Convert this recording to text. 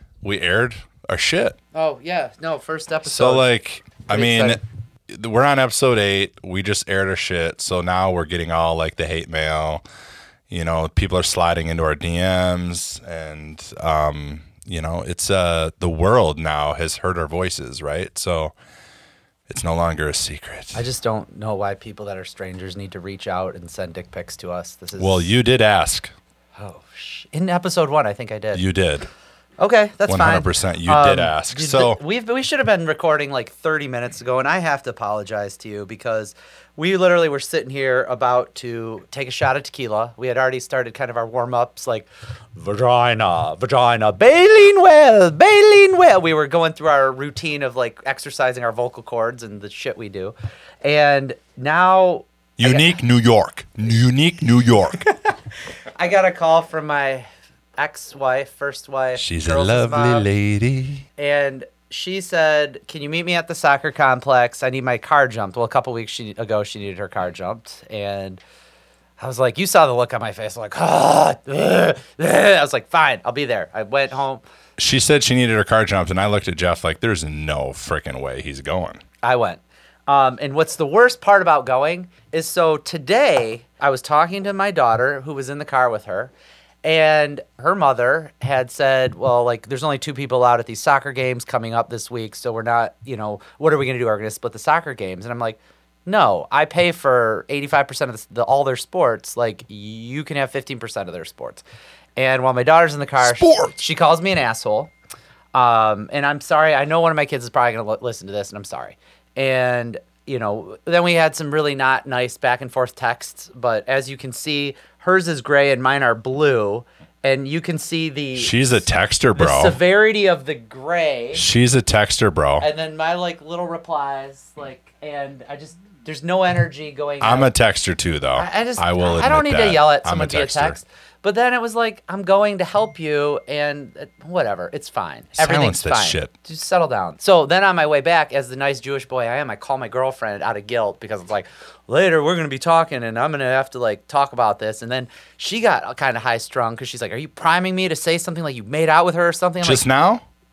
We aired our shit. oh yeah, no, first episode. So, like, I Pretty mean, excited. we're on episode 8. We just aired our shit. So now we're getting all like the hate mail. You know, people are sliding into our DMs and, um, you know, it's uh the world now has heard our voices, right? So it's no longer a secret. I just don't know why people that are strangers need to reach out and send dick pics to us. This is well, you did ask. oh, sh- in episode one, I think I did. You did. okay, that's One fine. hundred percent. You did ask. th- So we've we should have been recording like 30 minutes ago, and I have to apologize to you because we literally were sitting here about to take a shot of tequila. We had already started kind of our warm ups, like vagina, vagina, baleen well, baleen well. We were going through our routine of like exercising our vocal cords and the shit we do, and now unique New York. Unique New York. I got a call from my ex-wife, first wife. She's a girls' mom. lovely lady. and she said, "Can you meet me at the soccer complex? I need my car jumped." Well, a couple weeks she, ago, she needed her car jumped, and I was like, "You saw the look on my face, like, ah, ugh, ugh." I was like, fine, I'll be there." I went home. She said she needed her car jumped, and I looked at Jeff like, "There's no freaking way he's going." I went. Um, and what's the worst part about going is so today I was talking to my daughter who was in the car with her, and her mother had said, Well, like, there's only two people out at these soccer games coming up this week. So we're not, you know, what are we going to do? Are we going to split the soccer games? And I'm like, no, I pay for 85% of the, the, all their sports. Like, you can have 15% of their sports. And while my daughter's in the car, she- Sports. she calls me an asshole. Um, and I'm sorry. I know one of my kids is probably going to l- listen to this, and I'm sorry. And you know, then we had some really not nice back and forth texts. But as you can see, hers is gray and mine are blue, and you can see the She's a texter, the bro. severity of the gray. She's a texter, bro. And then my like little replies, like, and I just there's no energy going. I'm out. a texter too, though. I I just I will. I don't admit need that. to yell at I'm someone via text. But then it was like I'm going to help you, and uh, whatever, it's fine. Everything's Silence that fine. shit. Just settle down. So then on my way back, as the nice Jewish boy I am, I call my girlfriend out of guilt because it's like later we're gonna be talking, and I'm gonna have to like talk about this. And then she got kind of high strung because she's like, "Are you priming me to say something like you made out with her or something?" I'm Just like, now?